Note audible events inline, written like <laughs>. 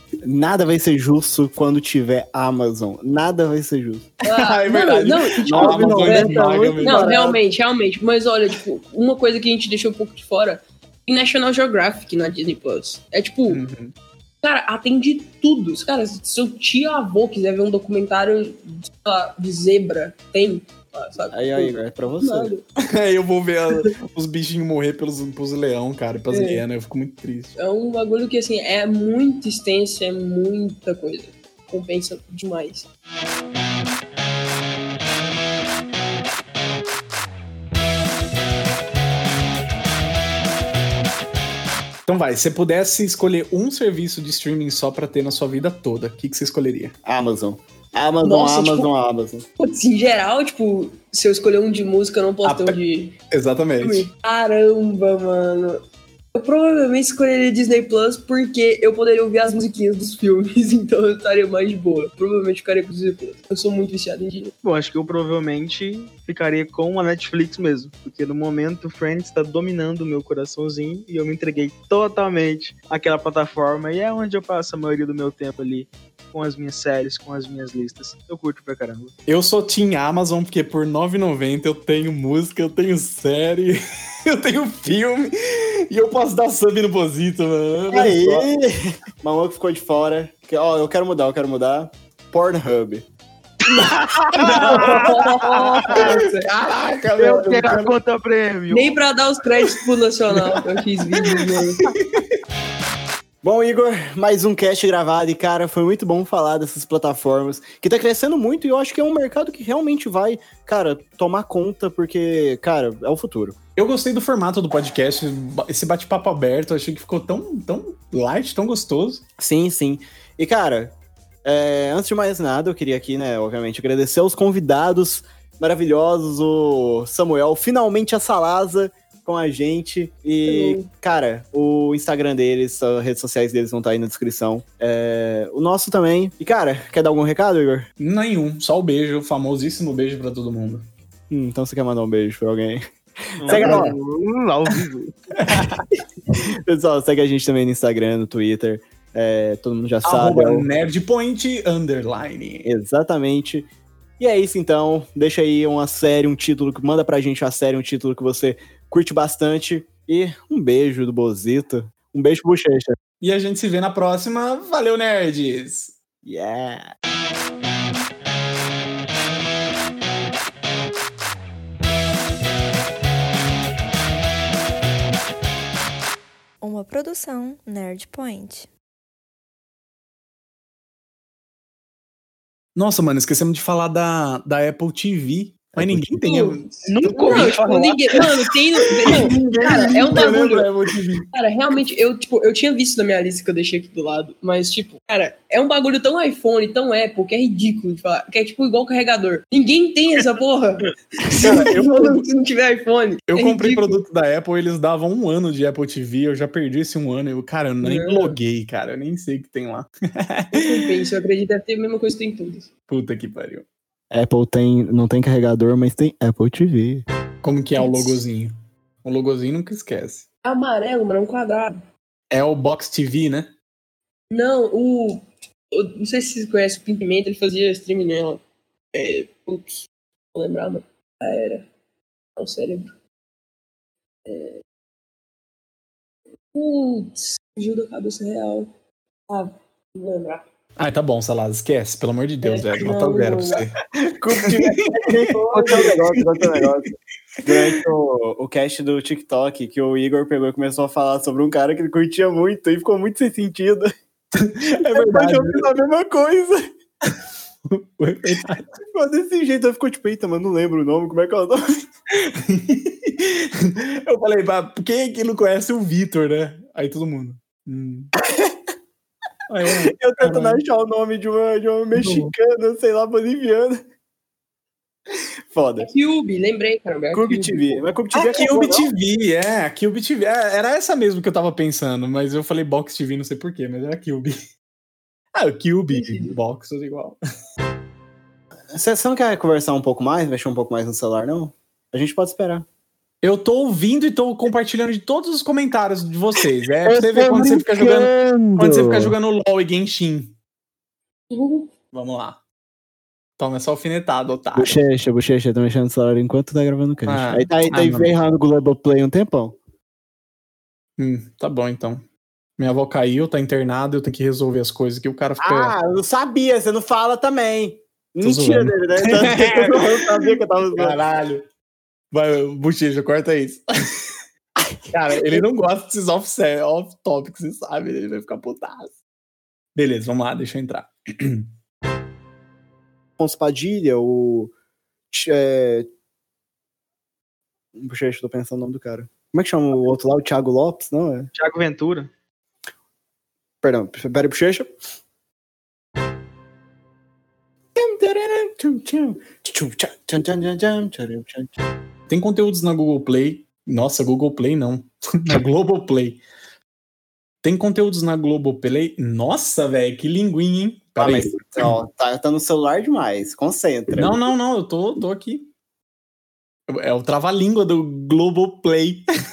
Nada vai ser justo quando tiver Amazon. Nada vai ser justo. Ah, <laughs> é verdade. Não, não, tipo, não, é, não realmente, realmente. Mas olha, tipo, uma coisa que a gente deixou um pouco de fora Tem National Geographic na Disney Plus. É tipo, Uhum. cara, atende tudo. Cara, se seu tio avô quiser ver um documentário lá, de zebra, tem. Sabe? Aí, aí, é pra você. <laughs> Aí eu vou ver a- os bichinhos morrer pelos, pelos leão, cara, e pras É. hienas. Eu fico muito triste. É um bagulho que, assim, é muito extenso, é muita coisa. Compensa demais. Então vai, se você pudesse escolher um serviço de streaming só pra ter na sua vida toda, o que, que você escolheria? Amazon. Amazon, Nossa, Amazon, tipo- Amazon. Putz, em geral, tipo, se eu escolher um de música, eu não posso ter um de Exatamente. Caramba, mano. Eu provavelmente escolheria Disney Plus porque eu poderia ouvir as musiquinhas dos filmes, <laughs> então eu estaria mais de boa. Provavelmente ficaria com Disney Plus. Eu sou muito viciado em Disney. Bom, acho que eu provavelmente ficaria com a Netflix mesmo. Porque no momento Friends está dominando o meu coraçãozinho e eu me entreguei totalmente àquela plataforma e é onde eu passo a maioria do meu tempo ali com as minhas séries, com as minhas listas. Eu curto pra caramba. Eu sou Team Amazon porque por R$ 9,90 eu tenho música, eu tenho série, <laughs> <laughs> eu tenho filme e eu posso dar sub no Bozito, mano. Aí! só. Maluco ficou de fora. Que, Ó, eu quero mudar, eu quero mudar. Pornhub. <laughs> Caraca, Eu meu. quero a conta prêmio. Nem pra dar os créditos pro Nacional que eu fiz vídeo, mano. <laughs> Bom, Igor, mais um cast gravado e, cara, foi muito bom falar dessas plataformas que tá crescendo muito e eu acho que é um mercado que realmente vai, cara, tomar conta porque, cara, é o futuro. Eu gostei do formato do podcast, esse bate-papo aberto, achei que ficou tão, tão light, tão gostoso. Sim, sim. E, cara, é, antes de mais nada, eu queria aqui, né, obviamente, agradecer aos convidados maravilhosos, o Samuel, finalmente a Salaza com a gente. E, cara, o Instagram deles, as redes sociais deles vão estar aí na descrição. É, o nosso também. E, cara, quer dar algum recado, Igor? Nenhum, só o beijo, o famosíssimo beijo pra todo mundo. Hum, então você quer mandar um beijo pra alguém? Segue Ao vivo. <laughs> Pessoal, segue a gente também no Instagram, no Twitter. É, todo mundo já sabe. Arroba é o- nerdpoint underline. Exatamente. E é isso então. Deixa aí uma série, um título, que manda pra gente uma série, um título que você curte bastante. E um beijo do Bozito. Um beijo pro Bochecha. E a gente se vê na próxima. Valeu, nerds! Yeah! Uma produção Nerd Point. Nossa, mano, esquecemos de falar da, da Apple TV. Mas Apple ninguém tem. Nunca Não, ouvi tipo, falar. ninguém. Mano, tem. <laughs> Não, cara, é um Eu bagulho. TV. Cara, realmente, eu, tipo, eu tinha visto na minha lista que eu deixei aqui do lado, mas, tipo, cara, é um bagulho tão iPhone, tão Apple, que é ridículo de falar, que é tipo igual carregador. Ninguém tem essa porra. <laughs> Cara, eu- se não tiver iPhone. Eu é comprei ridículo. produto da Apple, eles davam um ano de Apple TV, eu já perdi esse um ano. Eu, cara, eu nem É. loguei, cara, eu nem sei o que tem lá. Não compensa, <laughs> eu acredito deve ter a mesma coisa que tem em todos. Puta que pariu. Apple tem, não tem carregador, mas tem Apple TV. Como que é o logozinho? O logozinho nunca esquece. É amarelo, mano, é um quadrado. É o Box TV, né? Não, o. o- não sei se vocês conhecem o Pimpimento, ele fazia streaming nela. É. Putz, não lembrar, mano. Ah, era. É o cérebro. É. Putz, fugiu da cabeça real. Ah, não lembrar. Ah, tá bom, Salaz, esquece, pelo amor de Deus, É, velho. Nota não, zero pra você. <laughs> Conta um negócio, um negócio. Durante o, o cast do TikTok, que o Igor pegou e começou a falar sobre um cara que ele curtia muito e ficou muito sem sentido. <laughs> É verdade. Eu fiz a mesma coisa. É verdade. Ficou desse jeito, eu ficou tipo, eita, mano, não lembro o nome, como é que é o nome? <laughs> Eu falei, "Bah, quem que não conhece o Vitor, né? Aí todo mundo. Hum. Eu, tentando achar o nome de uma, de uma mexicana, sei lá, boliviana. Foda. Cube, lembrei, cara. Cube TV. Mas Cube TV a acabou, Cube? TV, é, a Cube TV. é, Era essa mesmo que eu tava pensando, mas eu falei Box TV, não sei porquê, mas era Cube. <laughs> Ah, o Cube, Box, tudo igual. Você não quer conversar um pouco mais, mexer um pouco mais no celular, não? A gente pode esperar. Eu tô ouvindo e tô compartilhando de todos os comentários de vocês. É pra você ver quando você fica jogando. Quando você fica jogando LOL e Genshin. Vamos lá. Toma essa alfinetada, otário. Bochecha, bochecha, tá mexendo no celular enquanto tá gravando o. Ah, aí tá, aí tá ah, aí mano. ferrando o Globoplay um tempão. Hum, tá bom então. Minha avó caiu, tá internada, eu tenho que resolver as coisas que o cara fica. Ah, eu não sabia, você não fala também. Mentira zoando. dele, né? Eu não <laughs> sabia que eu tava zoando. Caralho. Vai, bochecha, corta isso. <laughs> Cara, ele não gosta desses off, off topics, você sabe? Ele vai ficar putaço. Beleza, vamos lá, deixa eu entrar. <clears throat> Afonso Padilha, o. É... Puxa, eu tô pensando o nome do cara. Como é que chama o outro lá? O Thiago Lopes, não? É? Thiago Ventura. Perdão, pera, bochecha. Tem conteúdos na Google Play. Nossa, Google Play não. <laughs> na Global Play. Tem conteúdos na Global Play. Nossa, velho, que linguinha, hein? Ah, mas, ó, tá, tá no celular demais. Concentra. Não, não, não, eu tô, tô aqui. É o trava-língua do Global Play.